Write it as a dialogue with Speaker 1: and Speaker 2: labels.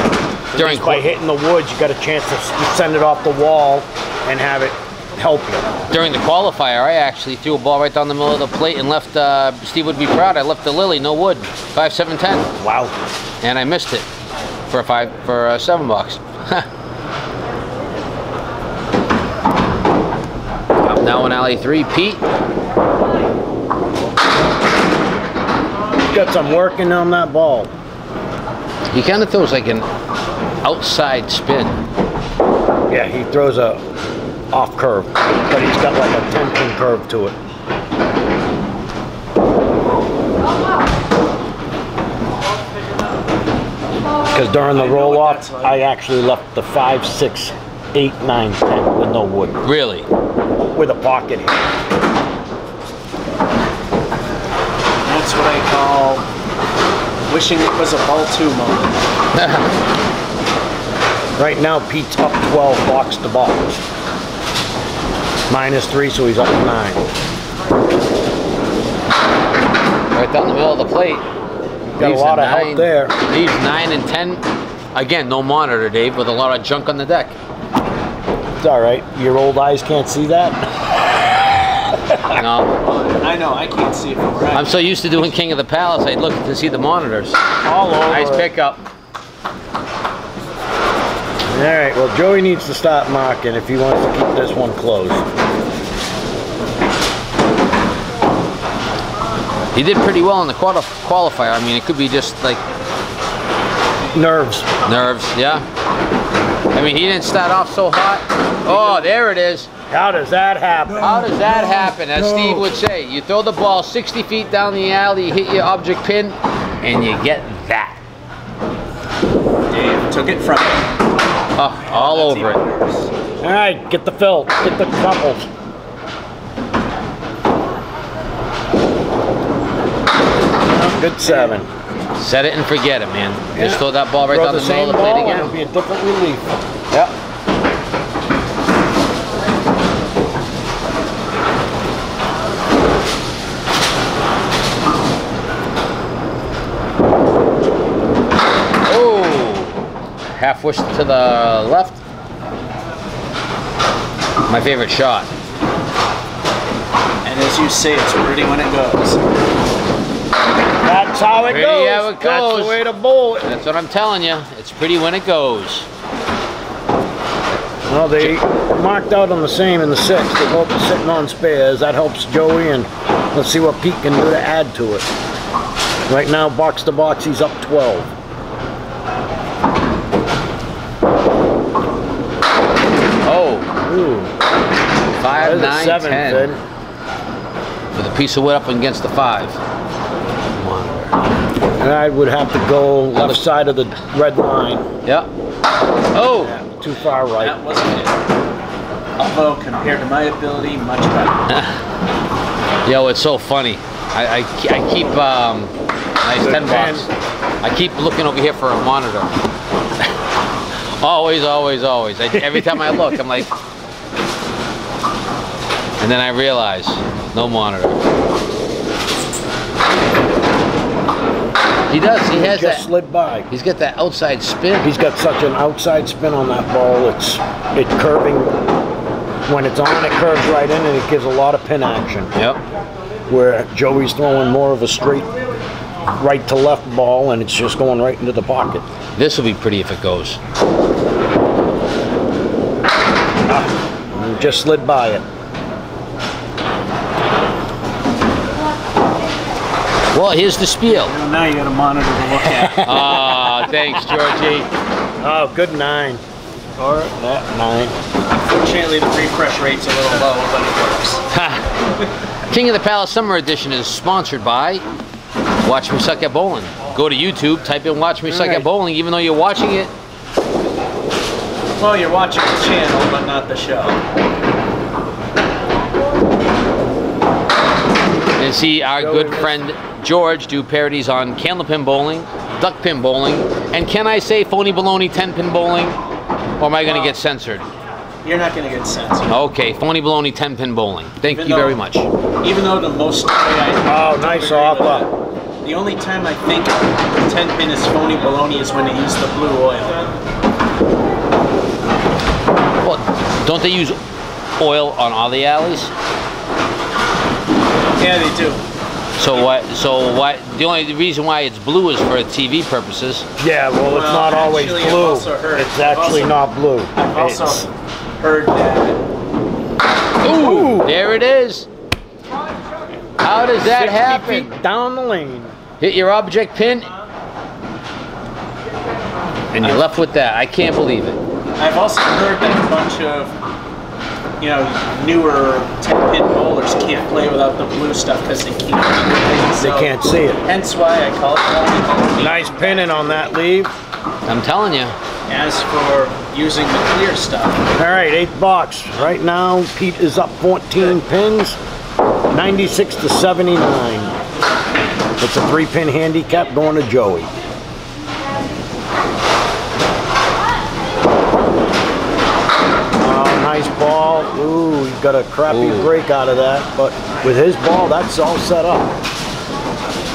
Speaker 1: During
Speaker 2: By hitting the wood, you got a chance to send it off the wall and have it help you.
Speaker 1: during the qualifier, I actually threw a ball right down the middle of the plate and left. Uh, Steve would be proud. I left the lily, no wood, five, seven, ten,
Speaker 2: Wow.
Speaker 1: and I missed it for a five for a seven bucks. now in alley three, Pete.
Speaker 2: Got some working on that ball.
Speaker 1: He kind of throws like an outside spin.
Speaker 2: Yeah, he throws a off curve, but he's got like a 10 pin curve to it. Because during the
Speaker 3: I
Speaker 2: roll off,
Speaker 3: like.
Speaker 2: I actually left the 5, 6, 8, 9, 10 with no wood,
Speaker 1: Really?
Speaker 2: with a pocket here.
Speaker 3: That's what I call wishing it was a ball two moment.
Speaker 2: Right now, Pete's up 12 box to box. Minus 3, so he's up 9.
Speaker 1: Right down the middle of the plate.
Speaker 2: Got a lot of
Speaker 1: nine-
Speaker 2: help there.
Speaker 1: Leaves nine and ten. Again, no monitor, Dave, with a lot of junk on the deck.
Speaker 2: It's all right. Your old eyes can't see that.
Speaker 1: No,
Speaker 3: I know, I can't see it from where I
Speaker 1: I'm so used to doing King of the Palace, I'd look to see the monitors.
Speaker 2: All over.
Speaker 1: Nice
Speaker 2: it.
Speaker 1: pickup.
Speaker 2: All right. Well, Joey needs to stop mocking if he wants to keep this one closed.
Speaker 1: He did pretty well in the quali- qualifier. I mean, it could be just like
Speaker 2: Nerves.
Speaker 1: nerves, yeah. I mean, he didn't start off so hot. Oh, there it is.
Speaker 2: How does that happen?
Speaker 1: How does that happen? As Steve would say, you throw the ball 60 feet down the alley, you hit your object pin, and you get that.
Speaker 3: Dave took it from me.
Speaker 1: Oh, all
Speaker 3: That's
Speaker 1: over it.
Speaker 3: worse.
Speaker 2: All right. Get the fill. Get the couples. Good seven.
Speaker 1: Set it and forget it, man. Just throw that ball right
Speaker 2: Throw
Speaker 1: down
Speaker 2: the
Speaker 1: the middle
Speaker 2: same
Speaker 1: of the
Speaker 2: ball
Speaker 1: plate
Speaker 2: and
Speaker 1: again.
Speaker 2: it'll be a different relief.
Speaker 1: Yep. Oh, half whoosh to the left. My favorite shot.
Speaker 3: And as you say, it's pretty when it goes.
Speaker 2: That's how it
Speaker 1: Pretty
Speaker 2: goes.
Speaker 1: how it goes.
Speaker 2: That's the way to bowl it.
Speaker 1: That's what I'm telling you. It's pretty when it goes.
Speaker 2: Well, they marked out on the same in the six. They both are sitting on spares. That helps Joey, and let's see what Pete can do to add to it. Right now, box to box, he's up 12.
Speaker 1: Oh,
Speaker 2: Ooh,
Speaker 1: five,
Speaker 2: there's
Speaker 1: nine,
Speaker 2: a seven,
Speaker 1: ten.
Speaker 2: Finn.
Speaker 1: With a piece of wood up against the five.
Speaker 2: And I would have to go left side of the red line.
Speaker 1: Yep. Oh,
Speaker 2: Too far right.
Speaker 3: That wasn't it. Although compared to my ability, much better.
Speaker 1: yo, it's so funny. I, I, I keep, um, nice 10 bucks. I keep looking over here for a monitor. always, always, always. I, every time I look, I'm like, and then I realize, no monitor. He does. He has
Speaker 2: Just
Speaker 1: that.
Speaker 2: slid by.
Speaker 1: He's got that outside spin.
Speaker 2: He's got such an outside spin on that ball. It's it curving. When it's on, it curves right in, and it gives a lot of pin action.
Speaker 1: Yep.
Speaker 2: Where Joey's throwing more of a straight right to left ball, and it's just going right into the pocket.
Speaker 1: This will be pretty if it goes.
Speaker 2: Just slid by it.
Speaker 1: Well, here's the spiel.
Speaker 3: Well, now you got a monitor to look at.
Speaker 1: Ah, thanks, Georgie.
Speaker 2: Oh, good nine. Or that nine.
Speaker 3: Unfortunately, the refresh rate's a little low, but it works.
Speaker 1: King of the Palace Summer Edition is sponsored by Watch Me Suck at Bowling. Go to YouTube, type in Watch Me Suck at Bowling, even though you're watching it.
Speaker 3: Well, you're watching the channel, but not the show.
Speaker 1: And see our good friend George do parodies on candlepin bowling, duck pin bowling, and can I say phony baloney 10 pin bowling? Or am I going to get censored?
Speaker 3: You're not going to get censored.
Speaker 1: Okay, phony baloney 10 pin bowling. Thank
Speaker 3: Even
Speaker 1: you
Speaker 3: though-
Speaker 1: very much.
Speaker 3: Even though the most. I
Speaker 2: Oh, nice
Speaker 3: agree with
Speaker 2: offer.
Speaker 3: that. The only time I think 10 pin is phony baloney is when they use the blue oil.
Speaker 1: Well, don't they use oil on all the alleys?
Speaker 3: Yeah, they do.
Speaker 1: So what? So what? The only reason why it's blue is for TV purposes.
Speaker 2: Yeah, well, it's
Speaker 3: Well,
Speaker 2: not always
Speaker 3: actually, I've
Speaker 2: blue.
Speaker 3: also heard-
Speaker 2: It's
Speaker 3: I've
Speaker 2: actually
Speaker 3: also-
Speaker 2: not blue.
Speaker 3: I've also
Speaker 2: It's-
Speaker 3: heard that.
Speaker 1: Ooh, there it is. How does that happen?
Speaker 2: down the lane.
Speaker 1: Hit your object pin, and you're left with that. I can't believe it.
Speaker 3: I've also heard that a bunch of, you know, newer 10 pin can't play without the blue stuff because they can't see the.
Speaker 2: They
Speaker 3: So,
Speaker 2: can't see it.
Speaker 3: Hence why I call it phony.
Speaker 2: Nice pinning on that leave.
Speaker 1: I'm telling you.
Speaker 3: As for using the clear stuff,
Speaker 2: All right, eighth box. Right now, Pete is up 14 pins, 96 to 79. It's a three pin handicap going to Joey. Oh, nice ball. Ooh, he got a crappy
Speaker 1: Ooh.
Speaker 2: break out of that, but with his ball, that's all set up.